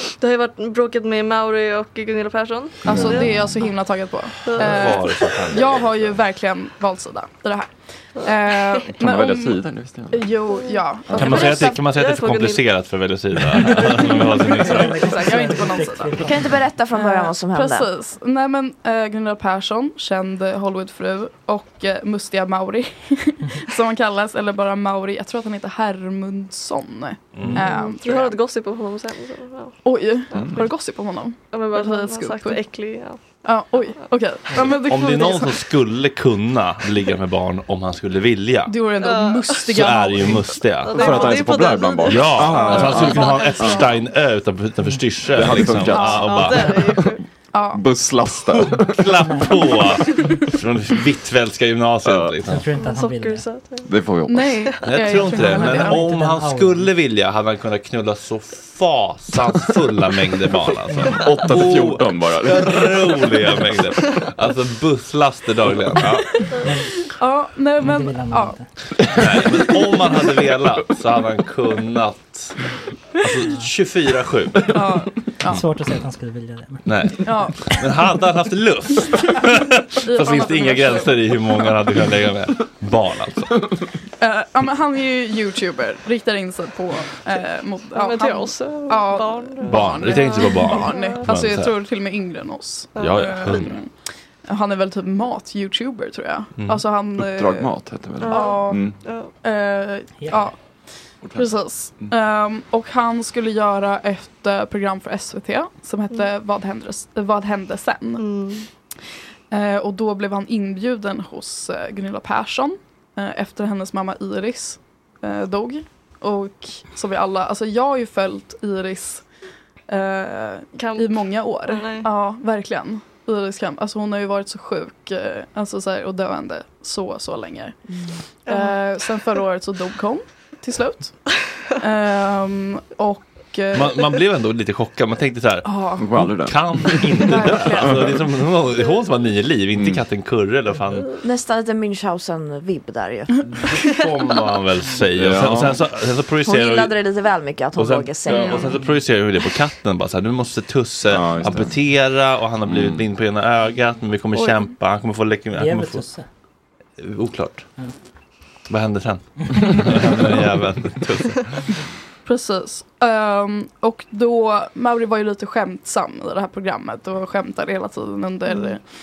Det har ju varit bråket med Mauri och Gunilla Persson. Alltså det är jag så himla taggad på. Eh, Mm. var det som hände? jag har ju verkligen valt sida i det här. Eh, Kan man men välja om- sida nu? visste jag inte. Jo, ja. Kan man säga att det, kan man säga att det är för komplicerat för att välja sida? Om vi håller till nyheterna. Jag är inte på någon sida. Kan du inte berätta från början vad som hände? Precis. Nej men eh, Gunilla Persson, känd eh, Hollywoodfru och eh, mustiga Mauri som han kallas, eller bara Mauri. Jag tror att han heter Hermundsson. Mm. Eh, Vi har ett gossip om honom sen. Så, ja. Oj, var det gossip om honom? Ja, men vad Var det han har ett scoop? sagt och äcklig. Ja. Ja, oj, okej. Ja, men Om kan det är vi någon ta- som skulle kunna ligga med barn om han skulle vilja. Det vore ändå Så mustiga är det ju mustiga. Ja, det är För att han är så på- det är populär på den bland barn. Ja, Ah, alltså han ja, skulle ja. kunna ha en Epstein-ö utanför, utanför Styrsö. liksom. Det hade funkat. Ja, och Ja, bara det är Ja. Busslastar. klapp på från Hvitfeldtska gymnasiet. Liksom. Sockersöt. Det får vi hoppas. Nej, Jag tror inte det, men om han skulle vilja hade han kunnat knulla så fasansfulla mängder barn. Alltså. 8 till 14 bara. Otroliga mängder. Alltså busslaster dagligen. Ja. Ja, nej men, ja. Om man hade velat så hade han kunnat alltså, 24-7. ja, Svårt att säga att han skulle vilja det. men- Nej. ja. Men hade han haft lust så finns det inga gränser i hur många han hade kunnat lägga med. Barn alltså. Eh, ja, men han är ju youtuber, riktar in sig på... eh, mot, ja, men till han- oss, eh, ja, barn. Barn, det tänkte jag på barn. barn. Men Alltså så jag här. tror till och med yngre än oss. Ja, ja, Eh, hundra. Han är väl typ mat-youtuber tror jag. Mm. Alltså han... eh, Uppdrag Mat heter väl det? Ja. Mm. eh, ja. Precis. Mm. Ehm, och han skulle göra ett eh, program för SVT som hette Mm. Vad, händer, Vad hände sen? Eh, och då blev han inbjuden hos eh, Gunilla Persson eh, efter hennes mamma Iris eh, dog. Och som vi alla, alltså jag har ju följt Iris eh, i många år. ja, verkligen. Iris Kamp, alltså hon har ju varit så sjuk eh, alltså så här, och döende så, så länge. Eh, sen förra året så dog hon till slut. Ehm, och... eh, Man, man blev ändå lite chockad, man tänkte så här. Ja. Hon kan inte dö. Alltså, det är som, hon- det är hon som har nio liv, inte katten Kurre eller vad fan Nästan lite Münchhausen-vibb där ju. får man väl säga. Och sen, och sen så, sen så Hon projicerar gillade det lite väl mycket att hon och sen, vågade säga. ja, och sen så projicerar vi det på katten. Bara så här, nu måste Tusse amputera och han har blivit blind på ena ögat. Men vi kommer Oj. kämpa. Han kommer få läcka. Det Han är kommer väl få... Tusse? Oklart. Mm. Vad händer sen? Vad händer den jäveln? Tusse. Precis. Ehm, och då, Mauri var ju lite skämtsam i det här programmet och skämtade hela tiden under Mm.